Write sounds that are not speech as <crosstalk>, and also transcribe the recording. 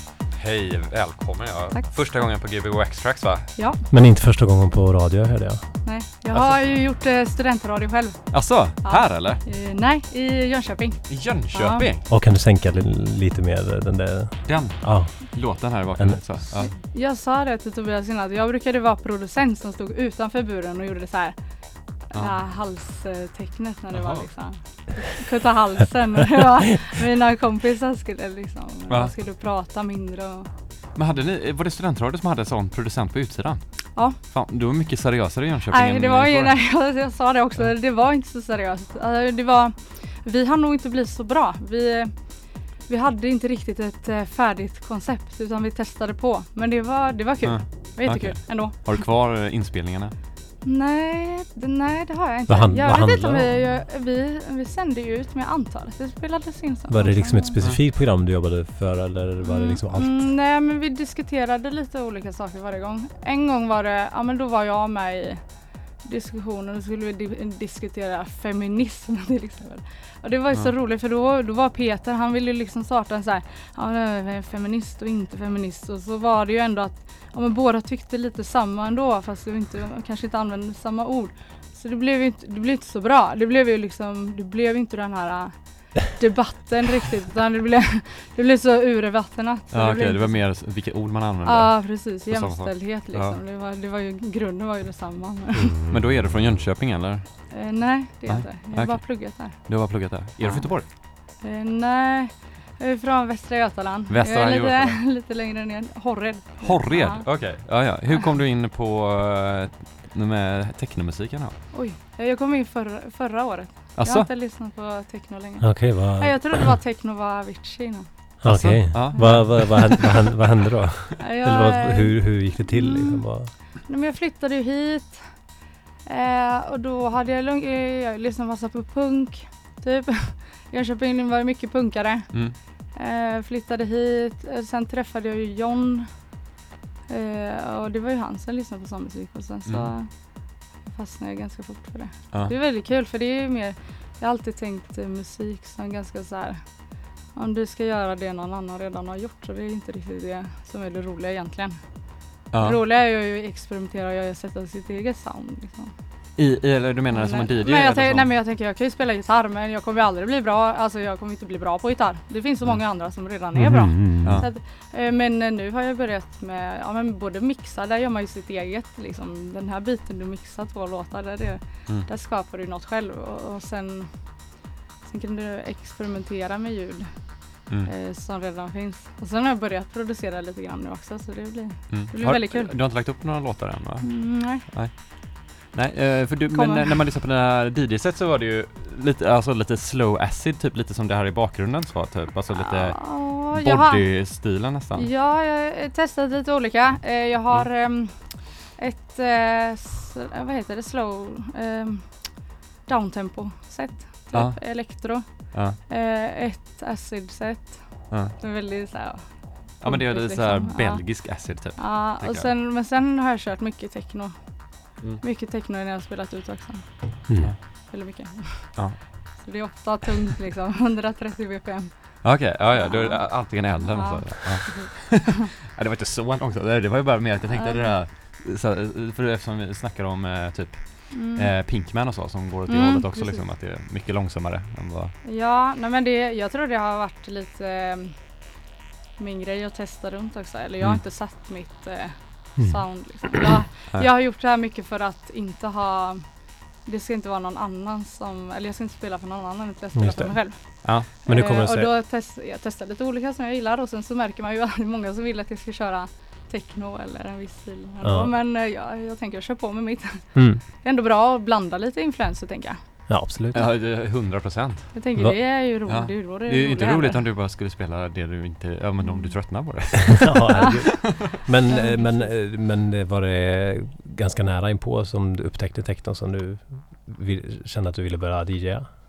Hej, välkommen. Ja. Tack. Första gången på Gbg Waxtrax va? Ja, Men inte första gången på radio hörde jag. Nej. Jag Alltså- har ju gjort eh, studentradio själv. Alltså, Ja. här eller? Eh, nej, i Jönköping. I Jönköping? Och kan du sänka li- lite mer den där... Den Ja, låten här i bakgrunden. En- Så. Ja. Jag sa det till Tobias innan, att jag brukade vara producent som stod utanför buren och gjorde det så här. Ja. Det här halstecknet när det var Jaha. liksom kutta halsen. Var, <laughs> mina kompisar skulle liksom, Va? man skulle prata mindre och Men hade ni, var det studentradio som hade en sån producent på utsidan? Ja. Fan, du var mycket seriösare i Jönköping Nej, det var ju, nej, <laughs> jag, sa det också, det var inte så seriöst. Alltså, det var, vi har nog inte blivit så bra. Vi, vi hade inte riktigt ett eh, färdigt koncept utan vi testade på. Men det var, det var kul. Ja. Det var jättekul Okej. ändå. Har du kvar eh, inspelningarna? Nej, det, nej, det har jag inte. Vad hand- jag vad vet inte om vi, vi, vi sände ju ut med antalet. Det spelades in så. var det liksom ett specifikt program du jobbade för eller var det liksom allt? Mm, nej men vi diskuterade lite olika saker varje gång. En gång var det, ja men då var jag med i diskussionen och då skulle vi di- diskutera feminism <laughs> till exempel. Och det var ju så roligt för då, då var Peter, han ville ju liksom starta en så här, ja feminist och inte feminist och så var det ju ändå att ja, men båda tyckte lite samma ändå fast vi inte, kanske inte använde samma ord. Så det blev ju inte, det blev inte så bra. Det blev ju liksom, det blev inte den här äh, debatten <laughs> riktigt utan det blev, det blev så urvattnat. Ja, okej, blev det var mer vilka ord man använde. Ja precis, jämställdhet liksom. Det var, det var ju, grunden var ju detsamma. Mm. Men då är du från Jönköping eller? Eh, nej det är Nej, inte. Jag har bara okej. pluggat där. Du har pluggat där. Är du Ja. från Göteborg? Eh, nej, från Västra Götaland. Västra jag är lite, Götaland. lite längre ner. Horred. Horred? Ja. Okej. Ja, ja. Hur kom du in på uh, med technomusiken då? Oj, eh, jag kom in förra, förra året. Jag har inte lyssnat på techno länge. Okej, vad... Jag trodde det var techno var Avicii innan. Okej. Ja. Vad, vad, vad, hände, vad, hände, vad hände då? Jag, Eller vad, eh, hur, hur gick det till liksom? Mm. Vad, Nej, men jag flyttade ju hit eh, och då hade jag, eh, jag lyssnade massa på punk. Typ. Jönköping var det mycket punkare. Mm. Eh, flyttade hit, eh, sen träffade jag ju John. Eh, och det var ju han som lyssnade på sån musik och sen så Mm. fastnade jag ganska fort för det. Ja. Det är väldigt kul för det är ju mer, jag har alltid tänkt eh, musik som ganska så här. Om du ska göra det någon annan redan har gjort så det är inte riktigt det som är det roliga egentligen. Det Ja. roliga är ju att experimentera och sätta sitt eget sound. Liksom. I, eller du menar som en DJ? men jag, tänk, nej men jag tänker jag kan ju spela gitarr men jag kommer ju aldrig bli bra, alltså jag kommer inte bli bra på gitarr. Det finns så Mm. många andra som redan är bra. Mhm. Ja. Så att, eh, men eh, nu har jag börjat med, ja men både mixa, där gör man ju sitt eget liksom. Den här biten du mixar två låtar, där, det, Mm. där skapar du något själv och, och sen, sen kan du experimentera med ljud Mm. eh, som redan finns. Och sen har jag börjat producera lite grann nu också så det blir, Mm. det blir Har- väldigt kul. Du har inte lagt upp några låtar än va? mm, nej. Nej, eh, för du, men när man lyssnar på den här DJ-set så var det ju lite, alltså lite slow acid, typ lite som det här i bakgrunden så typ, alltså lite body-stilen nästan. Ja, jag har testat lite olika. Eh, Jag har ehm, ett, eh, vad heter det, slow um, downtempo set. Typ Ja. elektro. Ja, Eh, ett acid set. är väldigt så här, ja men det är lite Liksom, belgisk acid typ. Ja, och sen, men sen har jag kört mycket techno. Mm. Mycket techno när jag har spelat ut också. Mm. Väldigt mycket. Ja. <laughs> Så det är åtta tungt liksom, <laughs> 130 bpm. Okej, ja ja, då är det antingen eller. Ja. Så. Ja. <laughs> ja, det var inte så långt, det var ju bara mer att jag tänkte det där, så, för eftersom vi snackar om eh, typ Mm. eh, Pinkman och så som går åt det Mm, hållet också liksom, att det är mycket långsammare än vad Ja, nej men det, jag tror det har varit lite eh, min grej att testa runt också. Eller jag har Mm. inte satt mitt eh. Sound. Liksom. <clears throat> Jag, jag har gjort det här mycket för att inte ha det ska inte vara någon annan som, eller jag ska inte spela för någon annan utan jag spelar för det. mig själv. Ja, Men du kommer Eh, att och då test, jag testar lite olika som jag gillar och sen så märker man ju att det är många som vill att jag ska köra techno eller en viss stil. Ja. Men eh, jag, jag tänker jag kör på med mitt. Mm. <laughs> Det är ändå bra att blanda lite influenser tänker jag. Ja, absolut. Ja, det är 100 procent. Jag tänker Va? det är ju roligt. Ja. Det, är Det är ju inte roligt om du bara skulle spela det du inte, ja men om du tröttnar på det. <laughs> ja, <laughs> men, eh, men, eh, men eh, var det ganska nära inpå som du upptäckte techno som du vill, kände att du ville börja DJa?